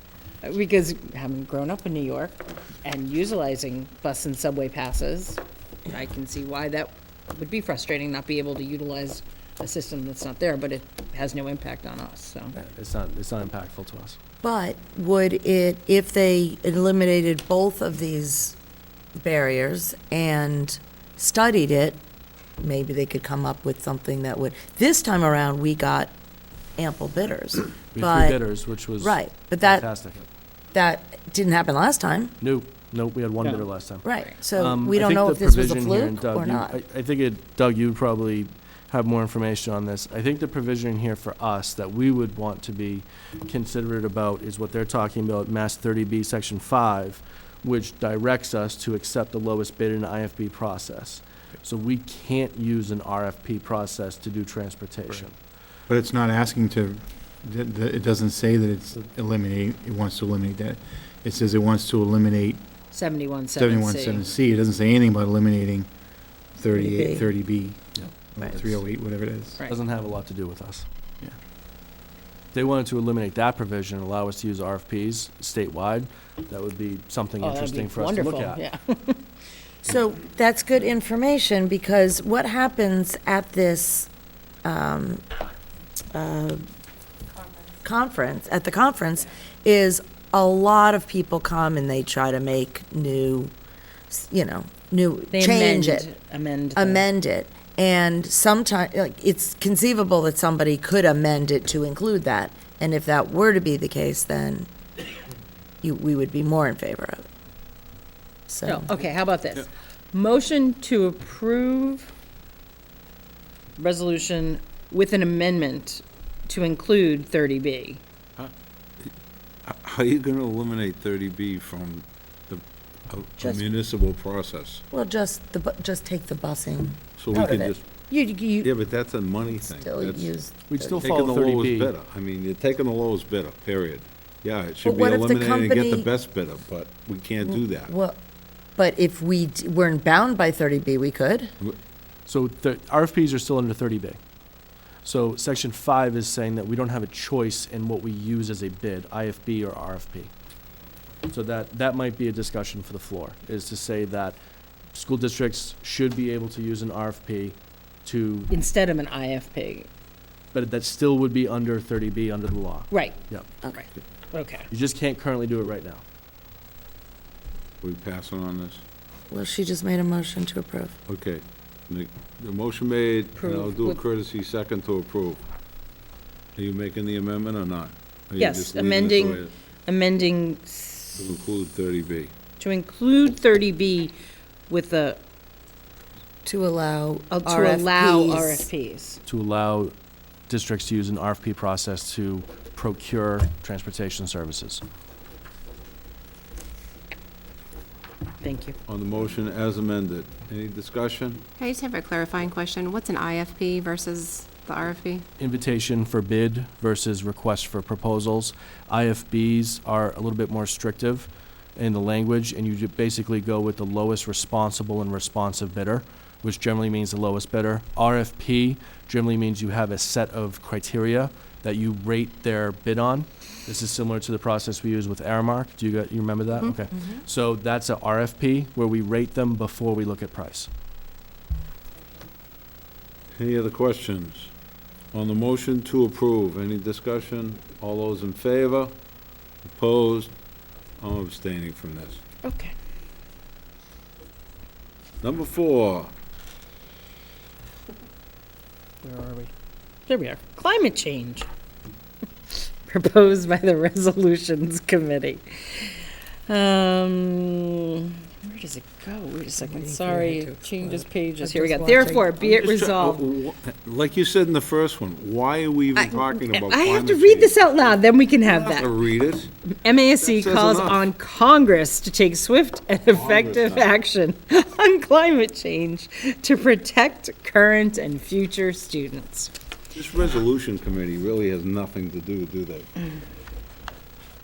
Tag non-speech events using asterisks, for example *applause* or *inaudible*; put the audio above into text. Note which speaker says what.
Speaker 1: Uh, Because having grown up in New York and utilizing bus and subway passes, I can see why that would be frustrating, not be able to utilize a system that's not there, but it has no impact on us, so.
Speaker 2: Yeah, It's not, it's not impactful to us.
Speaker 3: But would it, if they eliminated both of these barriers and studied it, maybe they could come up with something that would, this time around, we got ample bidders.
Speaker 2: We had
Speaker 3: But-
Speaker 2: three bidders, which was
Speaker 3: Right, but that,
Speaker 2: fantastic.
Speaker 3: that didn't happen last time,
Speaker 2: Nope, nope, we had one
Speaker 1: Yeah.
Speaker 2: bidder last time.
Speaker 3: right, so
Speaker 2: Um,
Speaker 3: we
Speaker 2: I
Speaker 3: don't
Speaker 2: think
Speaker 3: know
Speaker 2: the
Speaker 3: if this was a
Speaker 2: provision here, and
Speaker 3: fluke
Speaker 2: Doug,
Speaker 3: or
Speaker 2: you-
Speaker 3: not.
Speaker 2: I I think it, Doug, you probably have more information on this. I think the provision here for us that we would want to be considerate about is what they're talking about, Mass thirty B, section five, which directs us to accept the lowest bid in an IFB process. So we can't use an RFP process to do transportation.
Speaker 4: But it's not asking to, th- th- it doesn't say that it's eliminating, it wants to eliminate that. It says it wants to eliminate
Speaker 1: Seventy-one, seven
Speaker 4: seventy-one,
Speaker 1: C.
Speaker 4: seven C. It doesn't say anything about eliminating thirty-eight,
Speaker 3: 30B.
Speaker 4: thirty B.
Speaker 2: Yeah.
Speaker 3: Right.
Speaker 4: Three oh eight, whatever it is.
Speaker 1: Right.
Speaker 2: Doesn't have a lot to do with us.
Speaker 4: Yeah.
Speaker 2: They wanted to eliminate that provision and allow us to use RFPs statewide. That would be something
Speaker 1: Oh, that'd be
Speaker 2: interesting for us to look
Speaker 1: wonderful,
Speaker 2: at.
Speaker 1: yeah.
Speaker 3: So that's good information, because what happens at this, um, uh, conference, at the conference, is a lot of people come and they try to make new, s- you know, new,
Speaker 1: They
Speaker 3: change
Speaker 1: amend-
Speaker 3: it,
Speaker 1: Amend. the-
Speaker 3: amend it. And sometimes, like, it's conceivable that somebody could amend it to include that. And if that were to be the case, then you, we would be more in favor of it. So.
Speaker 1: No, okay, how about this? Motion to approve resolution with an amendment to include thirty B.
Speaker 5: H- How are you going to eliminate 30B from the a- a
Speaker 3: Just-
Speaker 5: municipal process?
Speaker 3: Well, just the, bu- just take the busing.
Speaker 5: So we
Speaker 3: Out of
Speaker 5: can
Speaker 3: it.
Speaker 5: just,
Speaker 3: You, you
Speaker 5: yeah, but that's a money thing.
Speaker 3: still
Speaker 5: That's
Speaker 3: use.
Speaker 2: We'd still
Speaker 5: Taking
Speaker 2: follow
Speaker 5: the
Speaker 2: thirty
Speaker 5: lowest
Speaker 2: B.
Speaker 5: bidder. I mean, you're taking the lowest bidder, period. Yeah, it
Speaker 3: But
Speaker 5: should be
Speaker 3: what if the
Speaker 5: eliminated and get the
Speaker 3: company-
Speaker 5: best bidder, but we can't do that.
Speaker 3: Well, but if we d- weren't bound by 30B, we could.
Speaker 2: So the RFPs are still under thirty B. So section five is saying that we don't have a choice in what we use as a bid, IFB or RFP. So that, that might be a discussion for the floor, is to say that school districts should be able to use an RFP to,
Speaker 1: instead of an IFP.
Speaker 2: but that still would be under thirty B under the law.
Speaker 1: Right,
Speaker 2: Yep.
Speaker 1: right, okay.
Speaker 2: You just can't currently do it right now.
Speaker 5: We passing on this?
Speaker 3: Well, she just made a motion to approve.
Speaker 5: Okay. The the motion made, and I'll
Speaker 1: Approve
Speaker 5: do a
Speaker 1: with-
Speaker 5: courtesy second to approve. Are you making the amendment or not? Or you
Speaker 1: Yes,
Speaker 5: just leaving it the
Speaker 1: amending-
Speaker 5: way it-
Speaker 1: Amending s-
Speaker 5: To include 30B.
Speaker 1: to include thirty B with the,
Speaker 3: To allow
Speaker 1: uh,
Speaker 3: RFPs.
Speaker 1: to allow RFPs.
Speaker 2: to allow districts to use an RFP process to procure transportation services.
Speaker 1: Thank you.
Speaker 5: On the motion as amended. Any discussion?
Speaker 6: I just have a clarifying question. What's an IFP versus the RFP?
Speaker 2: Invitation for bid versus request for proposals. IFBs are a little bit more restrictive in the language, and you ju- basically go with the lowest responsible and responsive bidder, which generally means the lowest bidder. RFP generally means you have a set of criteria that you rate their bid on. This is similar to the process we use with Aramark. Do you, got- you remember that? Okay.
Speaker 3: Mm-hmm.
Speaker 2: So that's a RFP where we rate them before we look at price.
Speaker 5: Any other questions? On the motion to approve, any discussion? All those in favor? Opposed? I'm abstaining from this.
Speaker 1: Okay.
Speaker 5: Number four,
Speaker 1: Where are we? There we are. Climate change. *laughs* Proposed by the Resolutions Committee. Um, where does it go? Wait a second. Sorry, changes pages. Here we go. Therefore, be it resolved.
Speaker 5: like you said in the first one, why are we even talking about climate
Speaker 1: I have to read this
Speaker 5: change?
Speaker 1: out loud, then we can
Speaker 5: I
Speaker 1: have
Speaker 5: have to
Speaker 1: that.
Speaker 5: read it.
Speaker 1: MASC
Speaker 5: That says
Speaker 1: calls
Speaker 5: enough.
Speaker 1: on Congress to take swift and effective
Speaker 5: now.
Speaker 1: action *laughs* on climate change to protect current and future students.
Speaker 5: This resolution committee really has nothing to do, do they?